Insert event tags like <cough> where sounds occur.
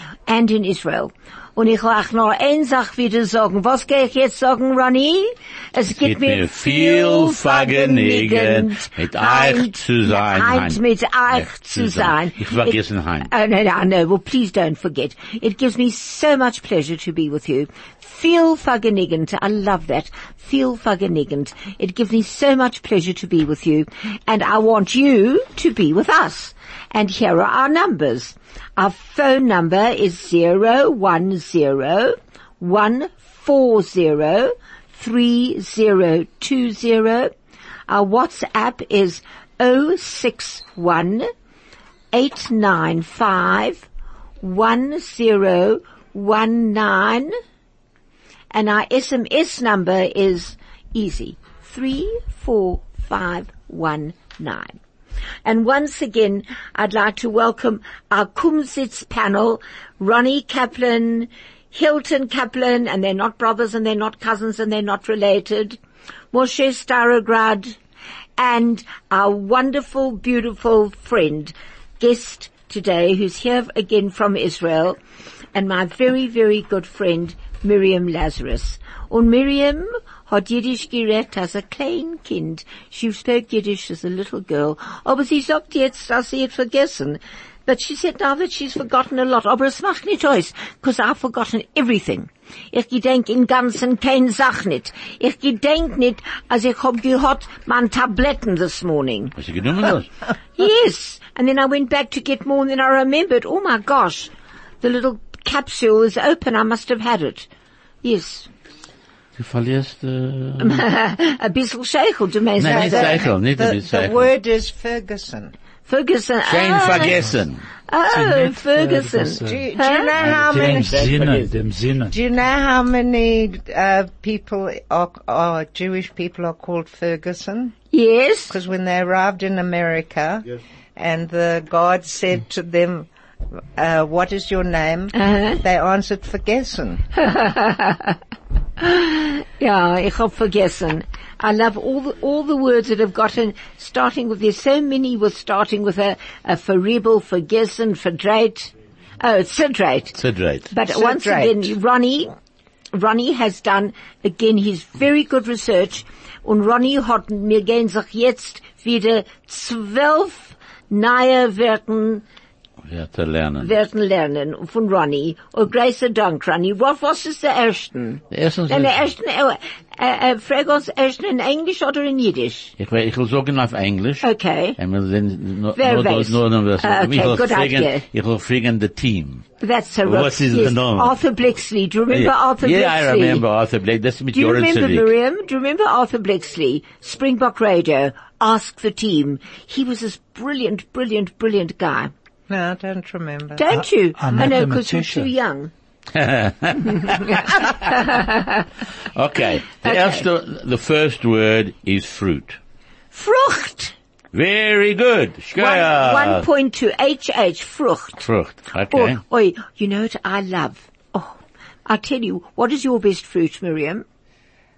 And in Israel. Und ich will auch noch eine Sache wieder sagen. Was gehe ich jetzt sagen, Ronny? Es, gibt mir viel Vergnügen, mit euch zu sein, Heint Hein. mit euch Echt zu sein. Ich vergessen, Hein. It- Oh, no, no, no. Well, please don't forget. It gives me so much pleasure to be with you. Feel fuggenigant. I love that. Feel fuggenigant. It gives me so much pleasure to be with you. And I want you to be with us. And here are our numbers. Our phone number is 010 140 3020. Our WhatsApp is 061 895 1019 and our SMS number is easy 34519. And once again, I'd like to welcome our Kumsitz panel, Ronnie Kaplan, Hilton Kaplan, and they're not brothers and they're not cousins and they're not related, Moshe Starograd, and our wonderful, beautiful friend, guest today, who's here again from Israel, and my very, very good friend, Miriam Lazarus. Und Miriam hat Jiddisch geredet als ein klein Kind. She spoke Yiddish as a little girl. Aber sie sagt jetzt, dass sie es vergessen. But she said now that she's forgotten a lot. Aber es macht nicht aus, because I've forgotten everything. Ich gedenk im Ganzen kein Sach nicht. Ich gedenk nicht, als ich hab gehört, man Tabletten this morning. Hast du genommen <laughs> das? Yes. And then I went back to get more and then I remembered, oh my gosh, the little capsule is open. I must have had it. Yes. Du verlierst, äh, A bissel scheichel, du meinst nein, nicht also- Zeichel, nicht The, mit the Zeichel. word is Ferguson. Ferguson. Kein ah, vergessen. Oh, Ferguson. Do, you- do you Huh? know how Dem many? Sinne, dem Sinne. Do you know how many uh, people are, are Jewish people are called Ferguson? Yes. Because when they arrived in America, and the guard said to them, uh, "What is your name?" Uh-huh. They answered Ferguson. Yeah, ich hab vergessen. I love all the, all the words that have gotten, starting with, there's so many with starting with a, a verrebel, vergessen, verdreit. Oh, it's sidrate. Zedreit. But So once great. again, Ronnie, Ronnie has done again his very good research. Und Ronnie hat mir gehen sich jetzt wieder zwölf neue Wörter, Ja, zu lernen. Wörter lernen von Ronnie. Oh, Und großer Dank, Ronnie. Was, was ist der ersten? Erstens, Denn der ist- ersten, äh, äh, äh, frag uns ersten in Englisch oder in Jiddisch? ich will, ich will sagen auf Englisch. Okay. Und wir sind nur, Wer nur, weiß. nur, nur, nur, Ah, okay, ich will good idea. fragen, ich will fragen the team. That's so What rough. is the yes. name? Arthur Blixley. Do you remember yeah, Arthur Blixley? yeah, I remember Arthur Blake. Das ist mit Do you Joran remember Selig. Miriam? Do you remember Arthur Blixley? Springbok Radio. Ask the team. He was this brilliant, brilliant, brilliant guy. No, I don't remember. Don't you? Uh, a know, because you're mathematician. too young. <coughs> Okay. The Okay. erste, the first word is fruit. Frucht. Very good. Schwer. One, 1.2 HH. Frucht. Frucht. Okay. Oh, oi, you know what I love? Oh, I'll tell you, what is your best fruit, Miriam?